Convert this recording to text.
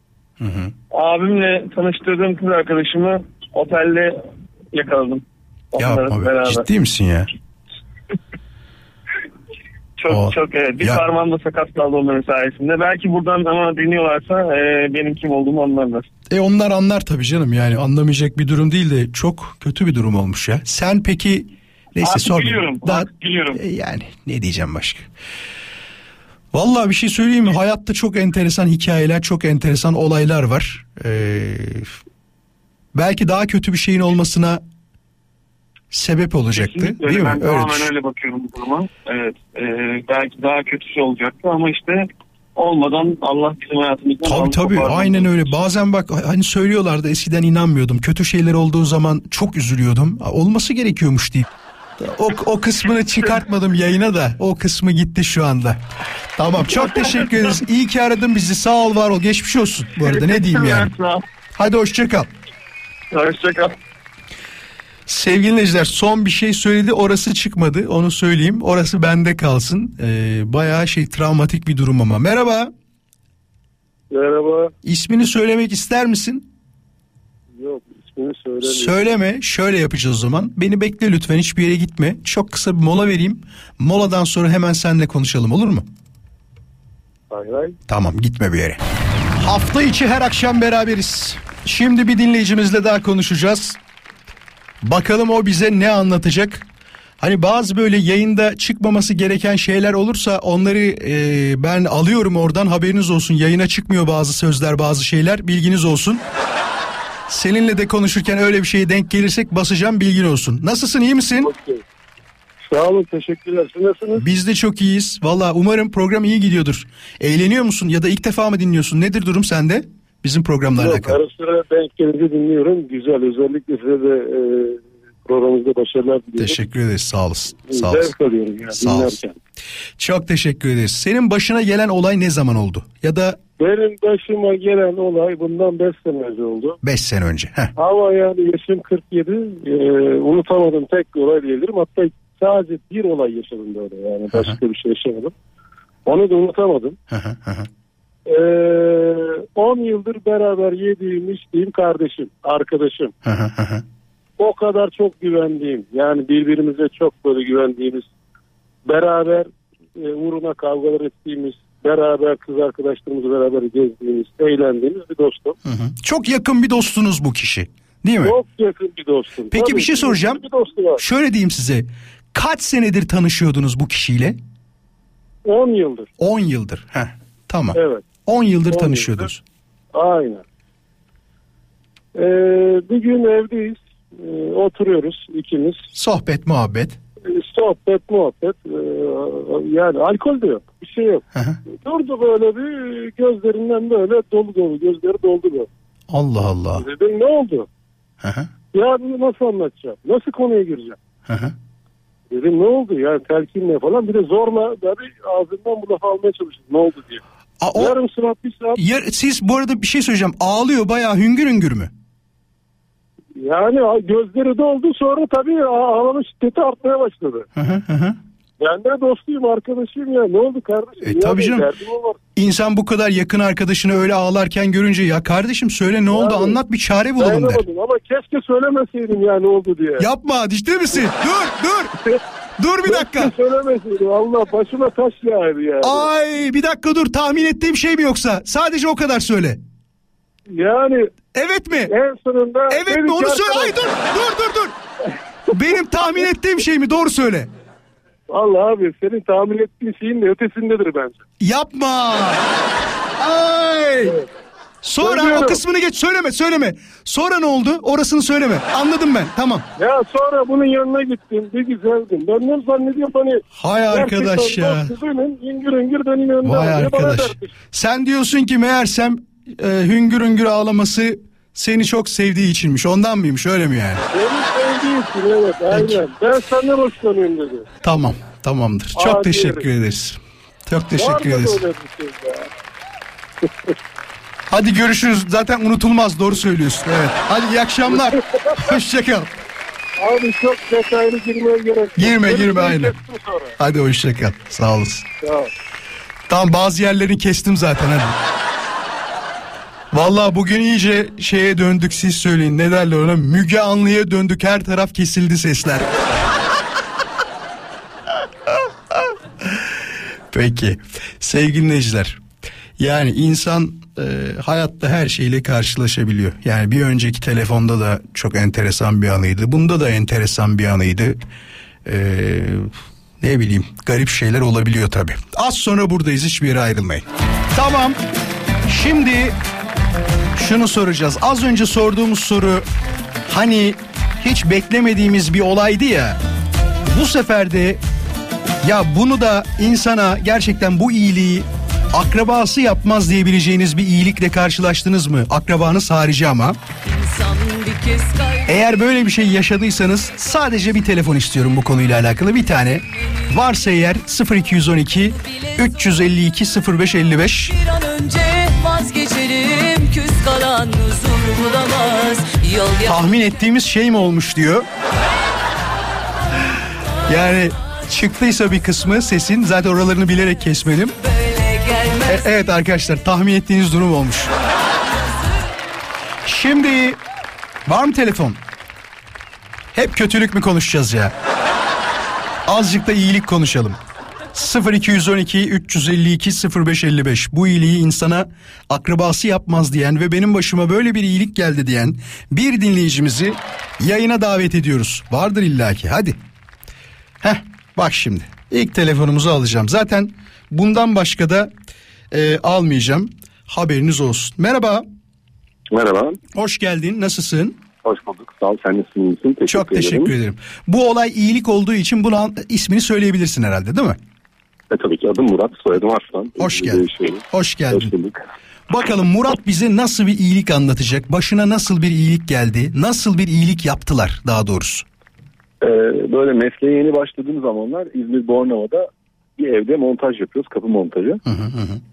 Hı hı. abimle tanıştırdığım kız arkadaşımı otelde yakaladım. Yapma be. beraber. Ciddi misin ya? Çok O- çok evet. Bir Ya- parmağım da sakat kaldı onların sayesinde. Belki buradan ama dinliyorlarsa e, benim kim olduğumu anlarlar. E onlar anlar tabii canım yani anlamayacak bir durum değil de çok kötü bir durum olmuş ya. Sen peki neyse Artık sorma. biliyorum, Daha, artık biliyorum. E, yani ne diyeceğim başka. Vallahi bir şey söyleyeyim mi? Hayatta çok enteresan hikayeler, çok enteresan olaylar var. Ee, belki daha kötü bir şeyin olmasına sebep olacaktı. Kesinlikle değil mi? Ben Öyle tamamen düşün. öyle bakıyorum bu duruma. Evet. e, belki daha kötüsü olacaktı ama işte olmadan Allah bizim hayatımızdan Tabii tabii aynen öyle. Bazen bak hani söylüyorlardı eskiden inanmıyordum. Kötü şeyler olduğu zaman çok üzülüyordum. Olması gerekiyormuş deyip. O, o kısmını çıkartmadım yayına da o kısmı gitti şu anda. Tamam çok teşekkür ederiz. İyi ki aradın bizi sağ ol var ol geçmiş olsun bu arada ne diyeyim yani. Hadi hoşça kal. Hoşça kal. Sevgili dinleyiciler son bir şey söyledi orası çıkmadı onu söyleyeyim. Orası bende kalsın. Ee, bayağı şey travmatik bir durum ama. Merhaba Merhaba. ismini söylemek ister misin? Yok ismini söylemiyorum. Söyleme şöyle yapacağız o zaman. Beni bekle lütfen hiçbir yere gitme. Çok kısa bir mola vereyim. Moladan sonra hemen seninle konuşalım olur mu? Hayır hayır. Tamam gitme bir yere. Hafta içi her akşam beraberiz. Şimdi bir dinleyicimizle daha konuşacağız. Bakalım o bize ne anlatacak? Hani bazı böyle yayında çıkmaması gereken şeyler olursa onları e, ben alıyorum oradan haberiniz olsun. Yayına çıkmıyor bazı sözler bazı şeyler bilginiz olsun. Seninle de konuşurken öyle bir şeye denk gelirsek basacağım bilgin olsun. Nasılsın iyi misin? Okey. Sağ olun teşekkürler. Siz nasılsınız? Biz de çok iyiyiz. Valla umarım program iyi gidiyordur. Eğleniyor musun ya da ilk defa mı dinliyorsun? Nedir durum sende? Bizim programlarla Yok, alakalı. ara sıra denk gelince dinliyorum. Güzel. Özellikle size de e, programınızda başarılar diliyorum. Teşekkür ederiz sağ olasın. Sağ olasın. Zevk alıyorum yani Sağ olasın. dinlerken. Çok teşekkür ederiz. Senin başına gelen olay ne zaman oldu? Ya da Benim başıma gelen olay bundan 5 sene önce oldu. 5 sene önce. Heh. Ama yani yaşım 47. E, unutamadığım tek bir olay diyebilirim. Hatta sadece bir olay yaşadım böyle yani. Başka bir şey yaşamadım. Onu da unutamadım. Hı hı. Ee, 10 yıldır beraber yediğim içtiğim kardeşim, arkadaşım. O kadar çok güvendiğim yani birbirimize çok böyle güvendiğimiz beraber e, uğruna kavgalar ettiğimiz beraber kız arkadaşlarımızla beraber gezdiğimiz eğlendiğimiz bir dostum. Hı hı. Çok yakın bir dostunuz bu kişi. Değil mi? Çok yakın bir dostum. Peki Tabii bir şey soracağım. Bir dostu var. Şöyle diyeyim size. Kaç senedir tanışıyordunuz bu kişiyle? 10 yıldır. 10 yıldır. Heh, tamam. Evet. 10 yıldır 10 tanışıyordunuz. Aynen. Ee, bir gün evdeyiz. Ee, oturuyoruz ikimiz. Sohbet, muhabbet. Ee, sohbet muhabbet Ee, yani alkol de yok bir şey yok. Hı hı. Durdu böyle bir gözlerinden böyle dolu dolu gözleri doldu böyle. Allah Allah. Dedim ne oldu? Hı hı, Ya bunu nasıl anlatacağım? Nasıl konuya gireceğim? hı hı. Dedim ne oldu yani telkinle falan bir de zorla tabii ağzından bu lafı almaya çalıştım ne oldu diye. Aa, o, Yarım saat bir saat ya, siz bu arada bir şey söyleyeceğim. Ağlıyor bayağı hüngür hüngür mü? yani gözleri doldu sonra tabii ağ- ağlama şiddeti artmaya başladı. Hı, hı hı. Ben de dostuyum arkadaşıyım ya ne oldu kardeşim? E, Ya tabii canım. İnsan bu kadar yakın arkadaşını öyle ağlarken görünce ya kardeşim söyle ne oldu Yani, anlat bir çare bulalım der. Ama keşke söylemeseydim ya ne oldu diye. Yapma dişte misin? Dur dur. Dur bir dakika. Keşke söylemeseydim Allah başıma taş yağdı yani. Ay bir dakika dur tahmin ettiğim şey mi yoksa? Sadece o kadar söyle. Yani Evet mi? en sonunda... Evet mi onu söyle. Ay dur dur dur dur. Benim tahmin ettiğim şey mi? Doğru söyle. Allah abi senin tahmin ettiğin şeyin de ötesindedir bence. Yapma. Ay. Sonra o Söylüyorum. kısmını geç söyleme söyleme. Sonra ne oldu? Orasını söyleme. Anladım ben. Tamam. Ya sonra bunun yanına gittim bir güzeldim. Ben ne zannediyorum hani... Hay arkadaş ya. Benim ingir ingir benim yanımda. Vay arkadaş. Sen diyorsun ki meğersem e, hüngür hüngür ağlaması seni çok sevdiği içinmiş. Ondan mıymış öyle mi yani? Benim sevdiğim için evet aynen. Ben senden hoşlanıyorum dedi. Tamam tamamdır. Çok Aa, teşekkür diyelim. ederiz. Çok Var teşekkür mı ederiz. böyle bir şey ya? Hadi görüşürüz. Zaten unutulmaz doğru söylüyorsun. Evet. Hadi iyi akşamlar. Hoşçakal. Abi çok detaylı girmeye gerek yok. Girme, girme, Görüşmeyi aynen. kestim sonra. Hadi hoşçakal. Sağ olasın. Ya. Tamam bazı yerlerini kestim zaten hadi. Vallahi bugün iyice şeye döndük siz söyleyin ne derler ona Müge Anlı'ya döndük her taraf kesildi sesler. Peki sevgili dinleyiciler yani insan e, hayatta her şeyle karşılaşabiliyor. Yani bir önceki telefonda da çok enteresan bir anıydı. Bunda da enteresan bir anıydı. E, ne bileyim garip şeyler olabiliyor tabi. Az sonra buradayız hiçbir yere ayrılmayın. Tamam şimdi şunu soracağız. Az önce sorduğumuz soru hani hiç beklemediğimiz bir olaydı ya. Bu sefer de ya bunu da insana gerçekten bu iyiliği akrabası yapmaz diyebileceğiniz bir iyilikle karşılaştınız mı? Akrabanız harici ama. Eğer böyle bir şey yaşadıysanız sadece bir telefon istiyorum bu konuyla alakalı bir tane. Varsa eğer 0212 352 0555 bir an önce vazgeçelim Küs kalan huzur bulamaz Yol tahmin ettiğimiz şey mi olmuş diyor. Yani çıktıysa bir kısmı sesin zaten oralarını bilerek kesmedim. E- evet arkadaşlar tahmin ettiğiniz durum olmuş. Şimdi var mı telefon? Hep kötülük mü konuşacağız ya? Azıcık da iyilik konuşalım. 0212 352 0555 bu iyiliği insana akrabası yapmaz diyen ve benim başıma böyle bir iyilik geldi diyen bir dinleyicimizi yayına davet ediyoruz. Vardır illaki hadi. Heh bak şimdi ilk telefonumuzu alacağım. Zaten bundan başka da e, almayacağım. Haberiniz olsun. Merhaba. Merhaba. Hoş geldin. Nasılsın? Hoş bulduk. Sağ ol. Sen nasılsın? Teşekkür Çok teşekkür ederim. Bu olay iyilik olduğu için bunu an- ismini söyleyebilirsin herhalde değil mi? E, tabii ki adım Murat. Soyadım Arslan. Hoş Ee, geldin. Hoş geldin. Hoş bulduk. Bakalım Murat bize nasıl bir iyilik anlatacak? Başına nasıl bir iyilik geldi? Nasıl bir iyilik yaptılar daha doğrusu? Ee, böyle mesleğe yeni başladığım zamanlar İzmir Bornova'da bir evde montaj yapıyoruz. Kapı montajı.